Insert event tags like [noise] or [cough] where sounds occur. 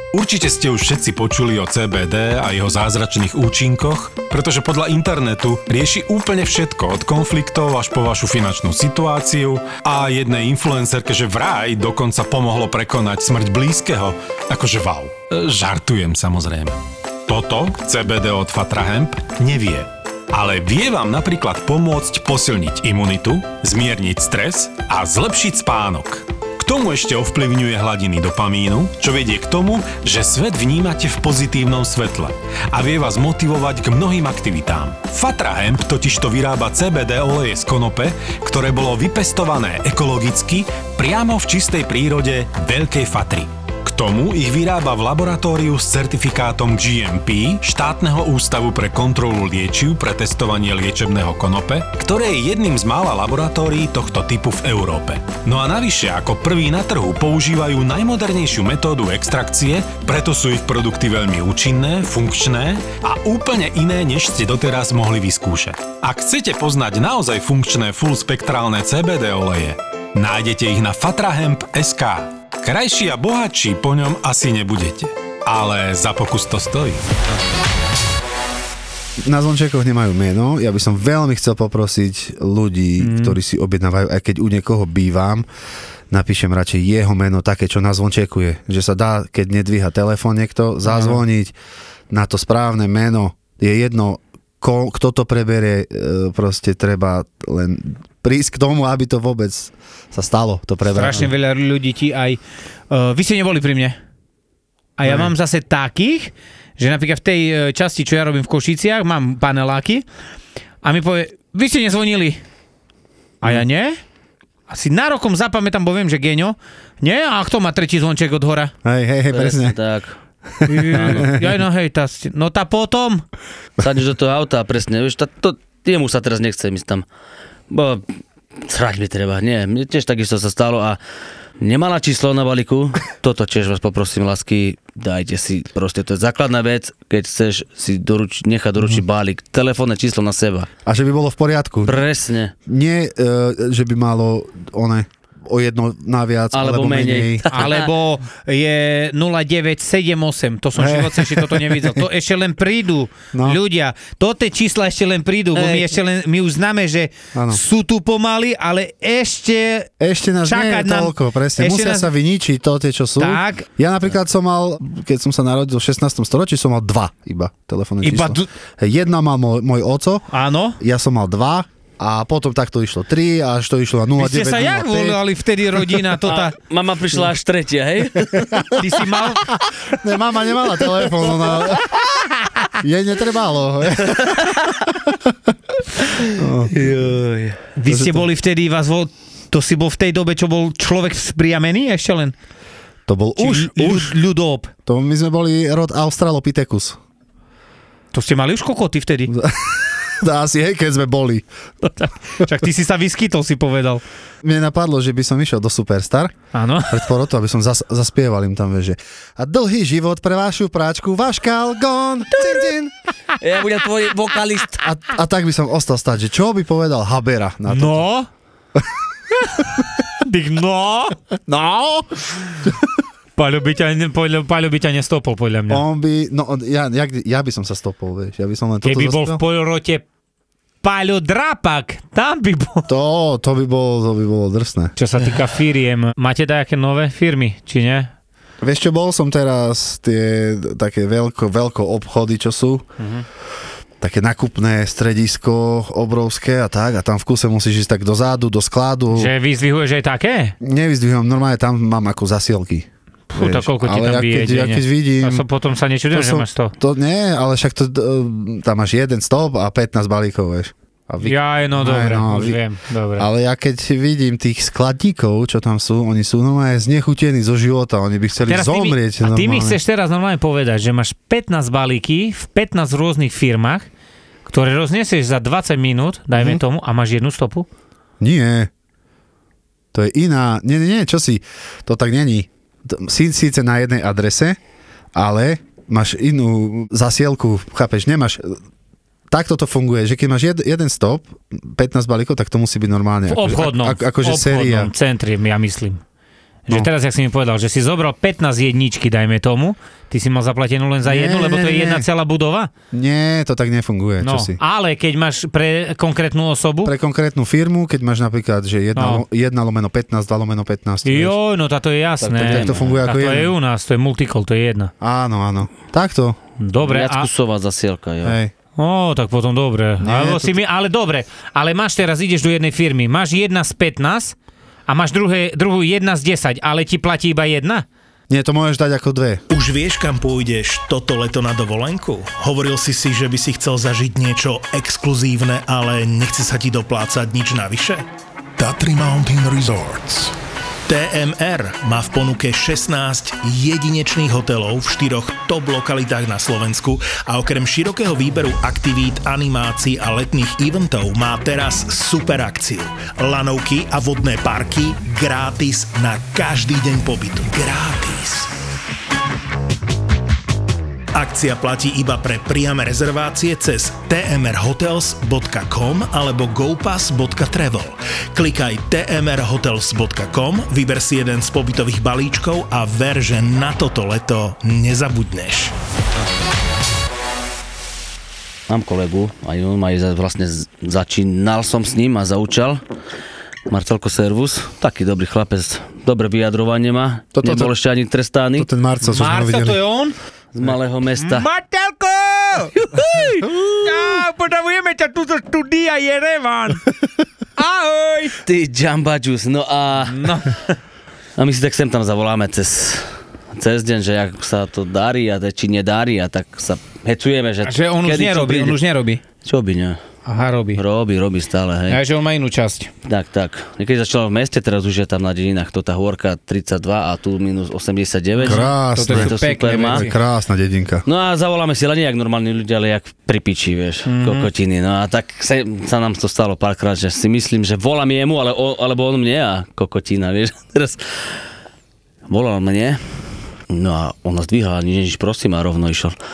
Určite ste už všetci počuli o CBD a jeho zázračných účinkoch, pretože podľa internetu rieši úplne všetko od konfliktov až po vašu finančnú situáciu a jednej influencerke, že vraj dokonca pomohlo prekonať smrť blízkeho. Akože wow. E, Žartujem samozrejme. Toto CBD od Fatrahemp nevie. Ale vie vám napríklad pomôcť posilniť imunitu, zmierniť stres a zlepšiť spánok. K tomu ešte ovplyvňuje hladiny dopamínu, čo vedie k tomu, že svet vnímate v pozitívnom svetle a vie vás motivovať k mnohým aktivitám. Fatra Hemp totižto vyrába CBD oleje z konope, ktoré bolo vypestované ekologicky priamo v čistej prírode Veľkej Fatry. K tomu ich vyrába v laboratóriu s certifikátom GMP štátneho ústavu pre kontrolu liečiv pre testovanie liečebného konope, ktoré je jedným z mála laboratórií tohto typu v Európe. No a navyše ako prvý na trhu používajú najmodernejšiu metódu extrakcie, preto sú ich produkty veľmi účinné, funkčné a úplne iné, než ste doteraz mohli vyskúšať. Ak chcete poznať naozaj funkčné full spektrálne CBD oleje, nájdete ich na fatrahemp.sk. Krajší a bohatší po ňom asi nebudete. Ale za pokus to stojí. Na zvončekoch nemajú meno. Ja by Mhm. som veľmi chcel poprosiť ľudí, ktorí si objednávajú, aj keď u niekoho bývam, napíšem radšej jeho meno, také, čo na zvončeku je. Že sa dá, keď nedvíha telefón niekto, zazvoniť na to správne meno. Je jedno, ko, kto to preberie, e, proste treba len prísť k tomu, aby to vôbec sa stalo, to prebranie. Strašne veľa ľudí ti aj... Uh, vy ste neboli pri mne. A ja mám zase takých, že napríklad v tej eh, časti, čo ja robím v Košiciach, mám paneláky a mi povie, vy ste nezvonili. A ja nie? Asi nárokom zapamätám, bo viem, že geňo. Nie? A kto má tretí zvonček od hora? Hej, hej, hej, presne. Tak. [laughs] Ja no hej, tá, ste- no tá potom. Sadneš do toho auta, presne, vieš, tá, to, jemu sa teraz nechce ísť tam. Bo, srať mi treba, nie, mne tiež takisto sa stalo a nemala číslo [laughs] na balíku, toto tiež vás poprosím, lásky, dajte si, proste to je základná vec, keď chceš si doruč, nechať doručiť Mhm. balík, telefónne číslo na seba. A že by bolo v poriadku. Presne, Nie, e, že by malo one o jedno naviac, Alebo alebo, menej. menej. Alebo je 0978, to som v Hej. živote ešte toto nevidel. To ešte len prídu No. ľudia, to tie čísla ešte len prídu, bo my, Hej. ešte len, my už známe, že Áno. E- sú tu pomaly, ale ešte... Ešte nás nie Čakať je nám- toľko, presne. ešte Musia nás- sa vyničiť to, tie, čo sú. Tak. Ja napríklad som mal, keď som sa narodil v 16. storočí, som mal dva iba telefónne Iba číslo. d- Jedna mal môj, môj oco, Áno. ja som mal dva a potom takto išlo 3 až to išlo na Vy ste sa jak 0905. volali vtedy rodina, to tá... mama prišla až tretia, [laughs] hej? Ty si mal... Ne, mama nemala telefón, ona... [laughs] Jej netrebalo. Vy ste boli vtedy, vás vol... To si bol v tej dobe, čo bol človek spriamený ešte len? To bol Či už, ľu- už. ľudób. To my sme boli rod Australopithecus. [laughs] To ste mali už kokoty vtedy. Asi hej, keď sme boli. Však ty si sa vyskytol, si povedal. Mne napadlo, že by som išiel do Superstar Áno. pred porotou, aby som zas, zaspieval im tam, vieš, že a dlhý život pre vašu práčku, váš kalgón, cin, cin. Ja budem tvoj vokalist. A, a tak by som ostal stať, že čo by povedal Habera na to. No? Dík, no? No? Paľo by, ťa, ne- podľa, Paľo by ťa nestopol, podľa mňa. On by, no on, ja, ja, ja by som sa stopol, vieš, ja by som len toto Keby bol v zaspieval. polrote Paľo Drapak, tam by bol. To, to by bolo, to by bolo drsné. Čo sa týka firiem, máte nejaké nové firmy, či nie? Vieš čo, bol som teraz tie také veľko, veľko obchody, čo sú. Mhm. Také nakupné stredisko obrovské a tak. A tam v kuse musíš ísť tak dozadu, do skladu. Že vyzvihuješ aj také? Nevyzdvihujem, normálne tam mám ako zasielky. Fú, to Vieš, koľko ti ale tam ja vyjede. keď, ja nie? keď vidím, A som potom sa nečudujem, že som- máš to. to nie, ale však to, d- tam máš jeden stop a 15 balíkov, vieš. A vy, Jaj, no Aj, dobre, no, už vy- viem, dobre. Ale ja keď vidím tých skladníkov, čo tam sú, oni sú normálne znechutení zo života, oni by chceli Teraz ty mi- zomrieť. A ty normálne. mi chceš teraz normálne povedať, že máš 15 balíky v 15 rôznych firmách, ktoré roznesieš za 20 minút, Mhm. dajme tomu, a máš jednu stopu? Nie. To je iná. Nie, nie, nie, čo si? To tak není. T- Si síce na jednej adrese, ale máš inú zasielku, chápeš, nemáš... Takto to funguje, že keď máš jed, jeden stop, 15 balíkov, tak to musí byť normálne. V akože- obchodnom, Ako, akože obchodnom séria. centri, ja myslím. Že No. teraz, jak si mi povedal, že si zobral 15 jedničky, dajme tomu, ty si mal zaplatenú len za Nie, jednu, lebo to je nie, jedna nie. celá budova. Nie, to tak nefunguje, No, čo si. ale keď máš pre konkrétnu osobu, pre... Pre konkrétnu firmu, keď máš napríklad, že 1 No. no. lomeno 15, 2 lomeno 15. vieš. jo, no táto je jasné. tak to funguje ako Táto je jeden. u nás, to je multikol, to je jedna. Áno, áno. Takto. Dobre, Viac a, kusová zasielka, jo. Hej. Ó, tak potom dobre. Nie, Alebo to- si mi, ale dobre, ale máš teraz, ideš do jednej firmy, máš jedna z 15 a máš druhé, druhú jedna z 10, ale ti platí iba jedna? Nie, to môžeš dať ako dve. Už vieš, kam pôjdeš toto leto na dovolenku? Hovoril si si, že by si chcel zažiť niečo exkluzívne, ale nechce sa ti doplácať nič navyše? Tatry Mountain Resorts. TMR má v ponuke 16 jedinečných hotelov v štyroch top lokalitách na Slovensku a okrem širokého výberu aktivít, animácií a letných eventov má teraz super akciu. Lanovky a vodné parky gratis na každý deň pobytu. Gratis. Akcia platí iba pre priame rezervácie cez tmrhotels.com alebo gopass.travel. Klikaj tmrhotels.com, vyber si jeden z pobytových balíčkov a ver, že na toto leto nezabudneš. Mám kolegu, aj on aj za- vlastne z- začínal som s ním a zaučal. Marcelko Servus, taký dobrý chlapec, dobre vyjadrovanie má, Toto- nebol ešte ani trestaný To ten Marco, čo sme ho Marcel, videli. to je on? z malého mesta. Martelko! [laughs] Čau, pozdravujeme ťa tu zo štúdia Jerevan. Ahoj! Ty Jamba Juice, no a, No, a my si tak sem tam zavoláme cez, cez deň, že ak sa to darí a te- či nedarí a tak sa hecujeme, že, že on už kedy čo nerobí, príde. on už nerobí. Čo by ne? Aha, robí. Robí, robí stále, hej. Ja, že on má inú časť. Tak, tak. Niekedy začal v meste, teraz už je tam na dedinách to tá hôrka 32 a tu minus 89. Toto Krásne. sú To pekné super má. veci. Krásna dedinka. No a zavoláme si len nejak normálni ľudia, ale jak pri piči, vieš, mm-hmm. kokotiny. No a tak sa, sa nám to stalo párkrát, že si myslím, že volám jemu, ale o, alebo on mne a kokotina, vieš. [laughs] Teraz volal mne, no a ona zdvíhala, nič, nič, prosím a rovno išiel.